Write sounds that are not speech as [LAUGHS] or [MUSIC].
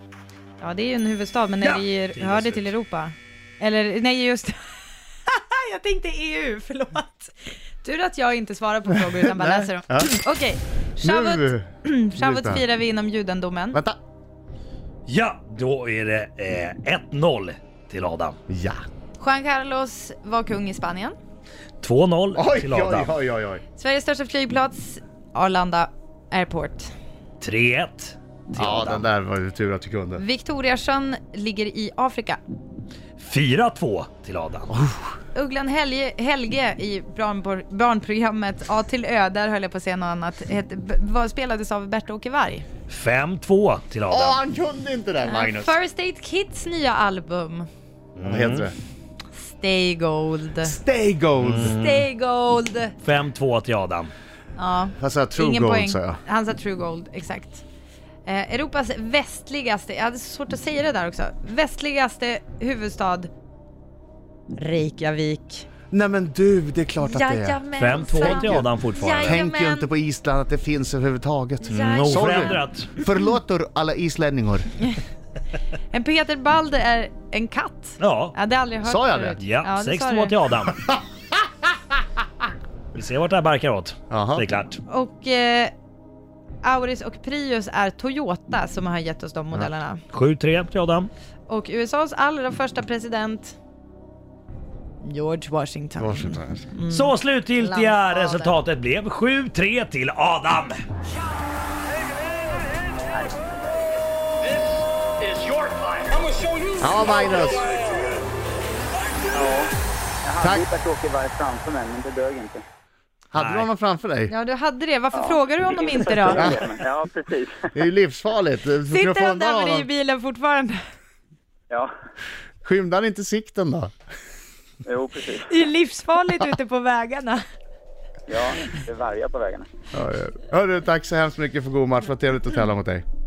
Ja, det är ju en huvudstad, men när Ja, vi tiden hörde slut. till Europa. Eller, nej just... [LAUGHS] jag tänkte EU, förlåt. Tur att jag inte svarar på frågor utan bara Nej. läser dem. Ja. Okej, Nu! Shavuot Shavuot Sluta. firar vi inom judendomen. Vänta! Ja, då är det eh, 1-0 till Adam. Ja! Juan Carlos var kung i Spanien. 2-0 Oj, till oj, Adam. oj, oj, oj! Sveriges största flygplats, Arlanda Airport. 3-1 till Ja, den Adam. där var ju tur att du kunde. Victoriasjön ligger i Afrika. 4-2 till Adam. Ugglan Helge, Helge i barn, barnprogrammet A till Ö, där höll jag på att säga något annat, het, b- vad spelades av Bert-Åke Varg. 5-2 till Adam. Åh, han kunde inte den Magnus! First Aid Kids nya album, Vad heter det? Mm. Stay Gold. Mm. Stay Gold! Stay Gold! 5-2 till Adam. Ja, Jag sa True ingen Gold poäng. sa jag. Han sa True Gold, exakt. Eh, Europas västligaste, jag hade så svårt att säga det där också, västligaste huvudstad Reykjavik. Nej men du, det är klart att det är. Jajamensan. 5-2 till Adam Ja, fortfarande. ja. Tänk ju men- inte på Island att det finns överhuvudtaget. Ja, Nog Sorry. förändrat. Förlåter alla islänningar. En Peter Balder är en katt. Ja. Jag hade aldrig hört Sa jag förut. det? Ja, det sa 6-2 du. till Adam. Vi ser vart det här barkar åt. Jaha. Det är klart. Och eh, Auris och Prius är Toyota som har gett oss de modellerna. 7-3 till Adam. Och USAs allra första president George Washington. Så slutgiltiga Landsfader. resultatet blev 7-3 till Adam. Ja Magnus, Jag hade ju Bert-Åke Varg framför mig, men det dög inte. hade du Nej. honom framför dig? Ja, du hade det. Varför frågar du honom inte då? Ja, precis. Det är ju livsfarligt. Du får Sitter han frånvara där med dig i honom. bilen fortfarande? Ja, [LAUGHS] Skymde han inte sikten då? jo precis. Det är livsfarligt ute på vägarna. Ja, det är vargar på vägarna. Ja, ja. Hörru, tack så hemskt mycket för god match. Vad trevligt att tävla mot dig.